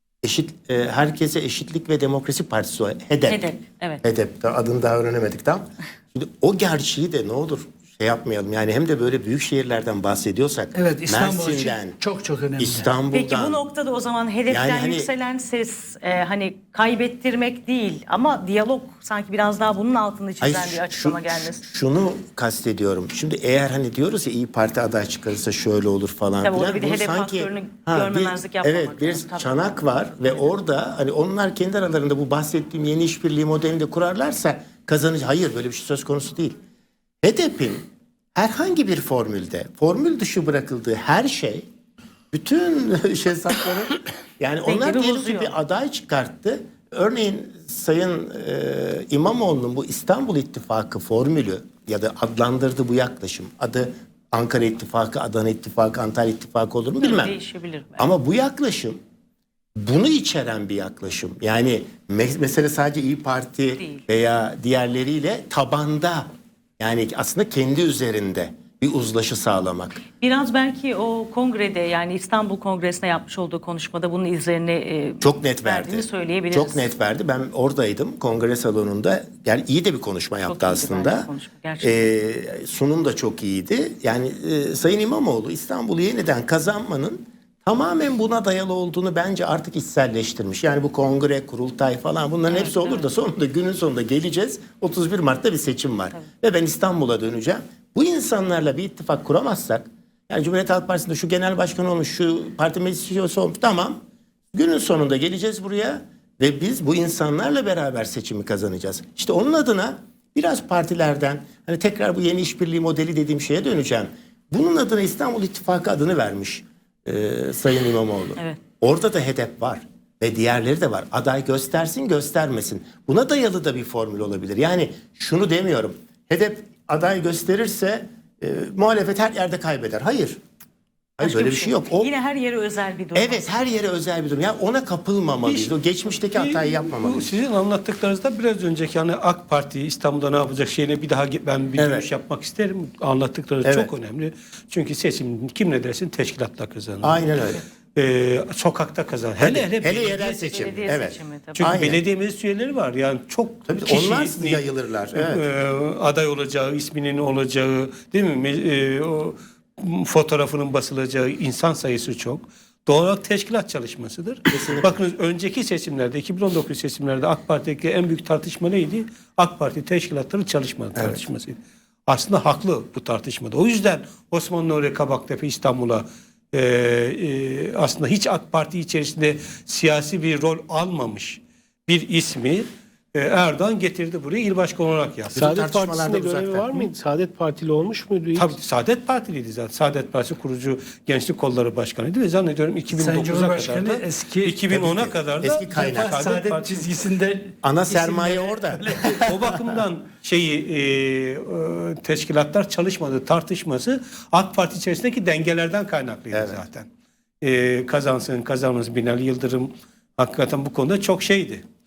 eşit e, herkese eşitlik ve demokrasi partisi o. HEDEP. HEDEP, evet. HEDEP. Adını daha öğrenemedik tam. Şimdi o gerçeği de ne olur şey yapmayalım. Yani hem de böyle büyük şehirlerden bahsediyorsak. Evet İstanbul için Mersin'den, çok çok önemli. İstanbul'dan. Peki bu noktada o zaman hedeften Yani hani- yükselen ses e, hani kaybettirmek değil ama diyalog sanki biraz daha bunun altını çizen Hayır, bir açıklama şu- gelmesi. Şunu kastediyorum. Şimdi eğer hani diyoruz ya İyi Parti aday çıkarırsa şöyle olur falan Tabii orada filan. bir de bu hedef faktörünü görmemezlik bir, yapmamak Evet bir lazım, tabii. çanak var ve orada hani onlar kendi aralarında bu bahsettiğim yeni işbirliği modelini de kurarlarsa kazanıcı. Hayır böyle bir şey söz konusu değil. HDP'nin herhangi bir formülde formül dışı bırakıldığı her şey bütün hesapları yani onlar diyelim ki bir aday çıkarttı. Örneğin Sayın e, İmamoğlu'nun bu İstanbul İttifakı formülü ya da adlandırdı bu yaklaşım. Adı Ankara İttifakı, Adana İttifakı, Antalya İttifakı olur mu bilmem. Değişebilir. belki. Ama bu yaklaşım bunu içeren bir yaklaşım. Yani me- mesele sadece İyi Parti Değil. veya diğerleriyle tabanda yani aslında kendi üzerinde bir uzlaşı sağlamak. Biraz belki o kongrede yani İstanbul Kongresi'ne yapmış olduğu konuşmada bunun izlerini e, Çok net verdi. söyleyebiliriz. Çok net verdi. Ben oradaydım kongre salonunda. Yani iyi de bir konuşma yaptı iyiydi aslında. konuşma, gerçekten. Ee, sunum da çok iyiydi. Yani e, Sayın İmamoğlu İstanbul'u yeniden kazanmanın tamamen buna dayalı olduğunu bence artık içselleştirmiş. Yani bu kongre, kurultay falan bunların hepsi olur da sonunda günün sonunda geleceğiz. 31 Mart'ta bir seçim var. Ve ben İstanbul'a döneceğim. Bu insanlarla bir ittifak kuramazsak yani Cumhuriyet Halk Partisi'nde şu genel başkan olmuş, şu parti meclis üyesi olmuş tamam. Günün sonunda geleceğiz buraya ve biz bu insanlarla beraber seçimi kazanacağız. İşte onun adına biraz partilerden hani tekrar bu yeni işbirliği modeli dediğim şeye döneceğim. Bunun adına İstanbul İttifakı adını vermiş e, Sayın İmamoğlu. Evet. Orada da hedef var ve diğerleri de var. Aday göstersin göstermesin. Buna dayalı da bir formül olabilir. Yani şunu demiyorum. Hedef aday gösterirse e, muhalefet her yerde kaybeder. Hayır. Hayır Başka böyle bir şey yok. O, Yine her yere özel bir durum. Evet her yere özel bir durum. Ya ona kapılmamalıyız. O geçmişteki hatayı Bu yapmamalıyız. sizin anlattıklarınızda biraz önceki hani AK Parti İstanbul'da ne yapacak şeyine bir daha ben bir Evet. dönüş yapmak isterim. Anlattıklarınız Evet. çok önemli. Çünkü seçim kim ne dersin teşkilatla kazanır. Aynen öyle. Ee, sokakta kazanır. Hele hele, Hele belediye yerel seçim. Belediye evet. seçimi tabii. Çünkü Aynen. belediye meclis üyeleri var. Yani çok Tabii kişi onlar yayılırlar. Evet. e, aday olacağı, isminin olacağı değil mi? Me- e, o fotoğrafının basılacağı insan sayısı çok. Doğal olarak teşkilat çalışmasıdır. Bakınız önceki seçimlerde 2019 seçimlerde AK Parti'deki en büyük tartışma neydi? AK Parti teşkilatları çalışmadı tartışmasıydı. Aslında haklı bu tartışmada. O yüzden Osman Nuri Kabaktepe İstanbul'a e, e, aslında hiç AK Parti içerisinde siyasi bir rol almamış bir ismi e, Erdoğan getirdi buraya il başkanı olarak yaptı. Saadet Partisi'nde görevi var mıydı? Saadet Partili olmuş muydu? hiç? Tabii Saadet Partiliydi zaten. Saadet Partisi kurucu Gençlik Kolları Başkanıydı ve zannediyorum 2009'a kadar da eski- 2010'a kadar da Eski kaynak. Saadet Saadet Partisi- çizgisinde Ana sermaye orada. o bakımdan şeyi e, e, teşkilatlar çalışmadı tartışması AK Parti içerisindeki dengelerden kaynaklıydı Evet. zaten. E, kazansın kazanmasın Binali Yıldırım hakikaten bu konuda çok şeydi.